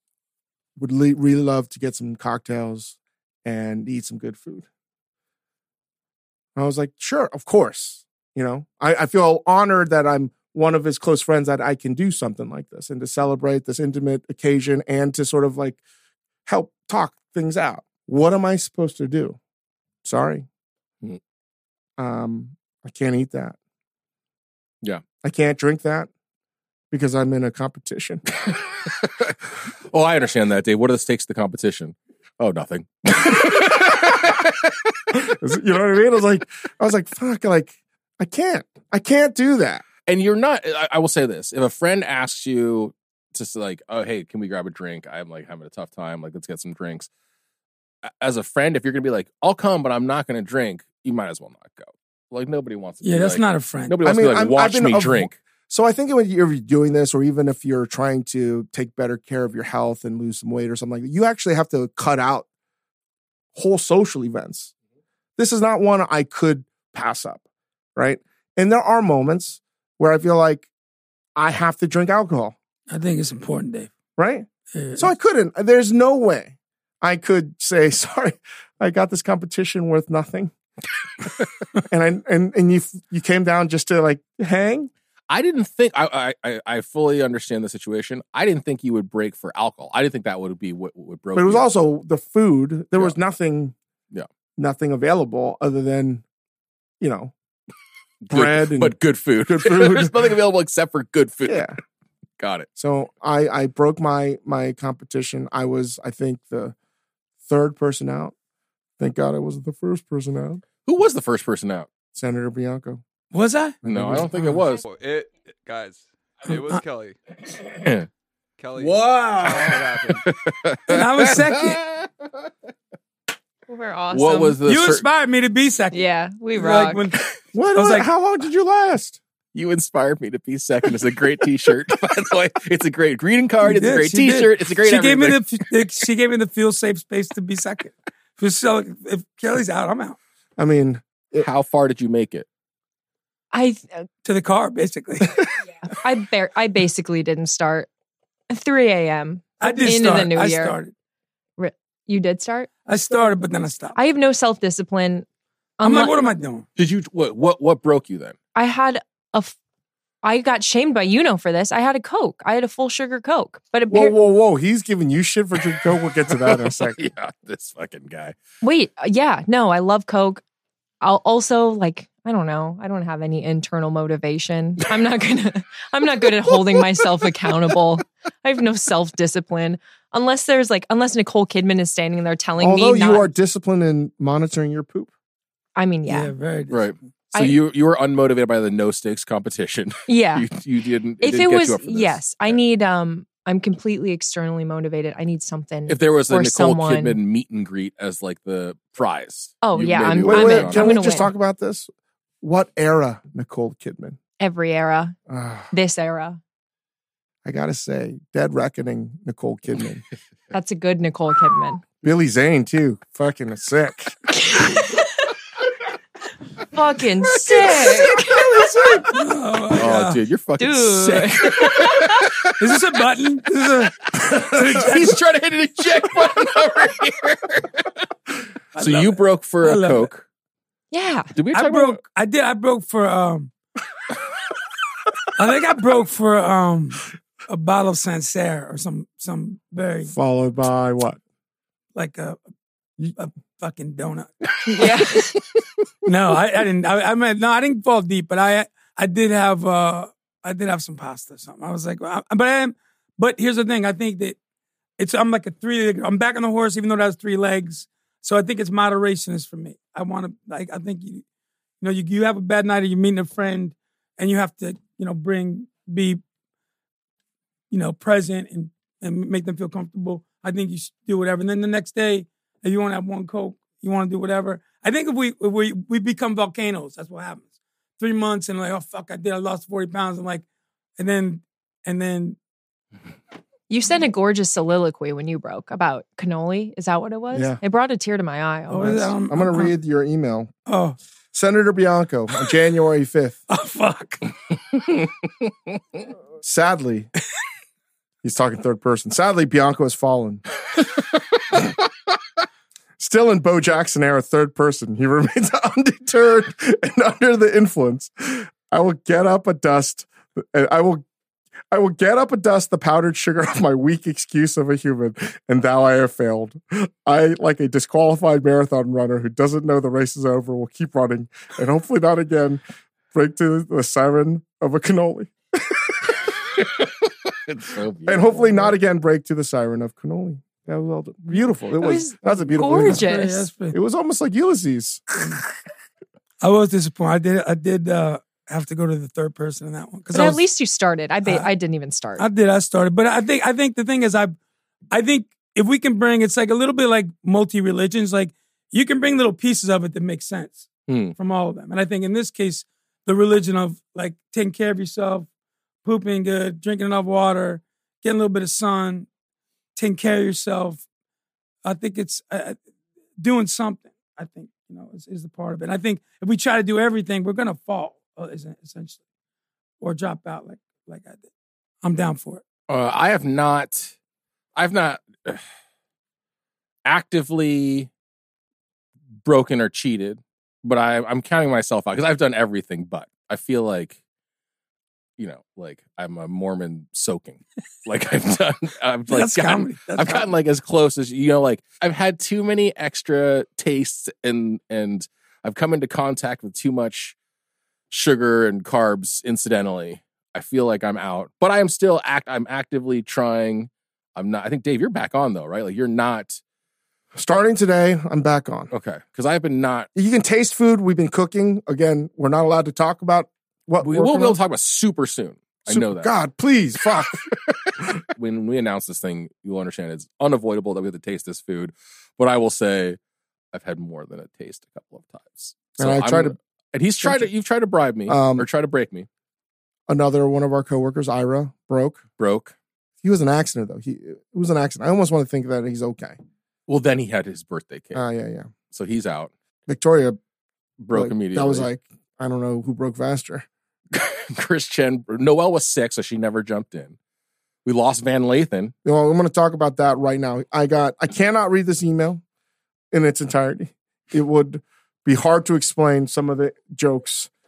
would le- really love to get some cocktails and eat some good food. And I was like, Sure, of course. You know, I, I feel honored that I'm one of his close friends that I can do something like this and to celebrate this intimate occasion and to sort of like help talk things out. What am I supposed to do? Sorry. Hmm. Um, I can't eat that. Yeah. I can't drink that because I'm in a competition. oh, I understand that, Dave. What are the stakes of the competition? Oh, nothing. you know what I mean? I was like, I was like, fuck, like, I can't. I can't do that. and you're not I, I will say this if a friend asks you just like oh hey can we grab a drink i'm like having a tough time like let's get some drinks A- as a friend if you're gonna be like i'll come but i'm not gonna drink you might as well not go like nobody wants to Yeah, be that's like- not a friend. nobody I wants mean, to be like I'm- I've watch been me avo- drink So I think when you're doing this, or even if you're trying to take better care of your health and lose some weight or something like that, you actually have to cut out whole social events. This is not one I could pass up, right? And there are moments where I feel like I have to drink alcohol, I think it's important, Dave. Uh, right? Yeah. So I couldn't. There's no way I could say sorry. I got this competition worth nothing, and I and and you you came down just to like hang. i didn't think I, I I- i fully understand the situation i didn't think you would break for alcohol i didn't think that would be what, what would broke But it was you. also the food. There Yeah. was nothing, Yeah. nothing available other than, you know, Good- bread and but good food Good food. there's nothing available except for good food yeah. got it So I I broke my my competition. I was I think the third person out. Thank God I wasn't the first person out. who was the first person out Senator Bianco. was I? no think i it don't think it was Oh, it, it- guys, it was Uh, Kelly. Kelly. Wow. And I was second. We're awesome. What was the you cer- inspired me to be second. Yeah, we rock. Like when What? I was what- like- how long did you last? you inspired me to be second. It's a great T-shirt, by the way. It's a great greeting card. She It's a did, great she did. T-shirt. It's a great. she gave me everything. the, the she gave me the feel safe space to be second. If, it's so- if Kelly's out, I'm out I mean, How far did you make it? I to the car basically. I bar- I basically didn't start. 3 a.m. I did Into the start. new I year. started. You did start. I started, but then I stopped. I have no self discipline. I'm like, what am I doing? Did you what what what broke you then? I had a. F- I got shamed by Uno for this. I had a Coke. I had a full sugar Coke. But whoa, appar- whoa, whoa! He's giving you shit for drinking coke. We'll get to that in a second. yeah, this fucking guy. wait, uh, yeah, no, I love Coke. I'll also like. I don't know. I don't have any internal motivation. I'm not gonna. I'm not good at holding myself accountable. I have no self discipline. Unless there's like, unless Nicole Kidman is standing there telling Although me, you not, are disciplined in monitoring your poop. I mean, yeah, very dis- Right. So I- you you were unmotivated by the no stakes competition. yeah. You, you didn't. if didn't it get was you up for this. yes i Yeah. need um i'm completely externally motivated i need something If there was a Or Nicole someone- Kidman meet and greet as like the prize. Oh, you yeah, maybe I'm- would Wait, wait, I'm have been in. on can I'm we gonna just win. talk about this? What era, Nicole Kidman? every era Ah. this era I gotta say, Dead Reckoning, Nicole Kidman. that's a good nicole kidman Billy Zane too. Fucking sick. Fucking sick. Oh, my Oh, God. dude, you're fucking Dude. sick. Is this a button? Is this a- He's trying to hit an eject button over here. I so love you it. broke for I a love Coke. Yeah. Did we talk I about- broke. I did. I broke for. um I think I broke for um a bottle of Sancerre or some some very Followed by what? like a a fucking donut. Yeah. No, I, I didn't. I, I mean, no, I didn't fall deep, but I I did have uh I did have some pasta or something. I was like, well, I- but I am. But here's the thing. I think that it's I'm like a three. I'm back on the horse, even though that was three legs. So I think it's moderation is for me. I want to like I think you you know you you have a bad night or you're meeting a friend and you have to you know bring be you know present and and make them feel comfortable. I think you should do whatever. And then the next day, if you want to have one coke, you want to do whatever. I think if we if we we become volcanoes, that's what happens. Three months and like, oh fuck, I did, I lost forty pounds, and like, and then and then You sent a gorgeous soliloquy when you broke about cannoli. Is that what it was? Yeah. It brought a tear to my eye. Oh, is almost. that on- I'm gonna uh, read your email. oh Senator Bianco on January 5th. oh fuck Sadly, he's talking third person. Sadly, Bianco has fallen. Still in Bo Jackson era, third person, he remains undeterred and under the influence. I will get up a dust. I will. I will get up a dust the powdered sugar of my weak excuse of a human, and thou I have failed. I, like a disqualified marathon runner who doesn't know the race is over, will keep running and hopefully not again break to the siren of a cannoli It's so and beautiful. hopefully not again break to the siren of cannoli. That was all beautiful. It was, was that was a beautiful. email. gorgeous. Yeah, that's pretty- It was almost like Ulysses. I was disappointed. I did I did uh, have to go to the third person in that one because But at least you started. I ba- Uh, I didn't even start. I did. I started, but I think I think the thing is, I I think if we can bring, it's like a little bit like multi religions. Like you can bring little pieces of it that make sense Hmm. from all of them. And I think in this case, the religion of like taking care of yourself, pooping good, drinking enough water, getting a little bit of sun, taking care of yourself. I think it's uh, doing something. I think you know is, is the part of it. And I think if we try to do everything, we're gonna fall uh, essen- essentially, or drop out like like I did. I'm down for it. Uh, I have not. I've not ugh, actively broken or cheated, but I, I'm counting myself out because I've done everything. But I feel like, you know, like I'm a Mormon soaking. like I've done. I've like That's gotten- comedy. That's I've gotten comedy. like as close as you know, like I've had too many extra tastes and and I've come into contact with too much sugar and carbs incidentally. I feel like I'm out, but I am still act. I'm actively trying. I'm not. I think Dave, you're back on though, right? Like you're not Starting today, I'm back on. okay because I've been not. You can taste food. We've been cooking. Again, we're not allowed to talk about what We we're will working we'll on. talk about super soon. I Super- know that. God, please, fuck. when we announce this thing, you'll understand it's unavoidable that we have to taste this food. But I will say, I've had more than a taste a couple of times. And I I'm- tried to- and he's tried to. You've tried to bribe me Um, or try to break me. Another one of our coworkers, Ira, broke. Broke. He was an accident though. He it was an accident. I almost want to think that he's okay. Well, then he had his birthday cake, Ah, yeah, yeah. so he's out. Victoria Broke like, immediately. That was like I don't know who broke faster. Chris Chen. Noelle was sick, so she never jumped in. We lost Van Lathan. You know, I'm going to talk about that right now. I got, I cannot read this email in its entirety. It would be hard to explain some of the jokes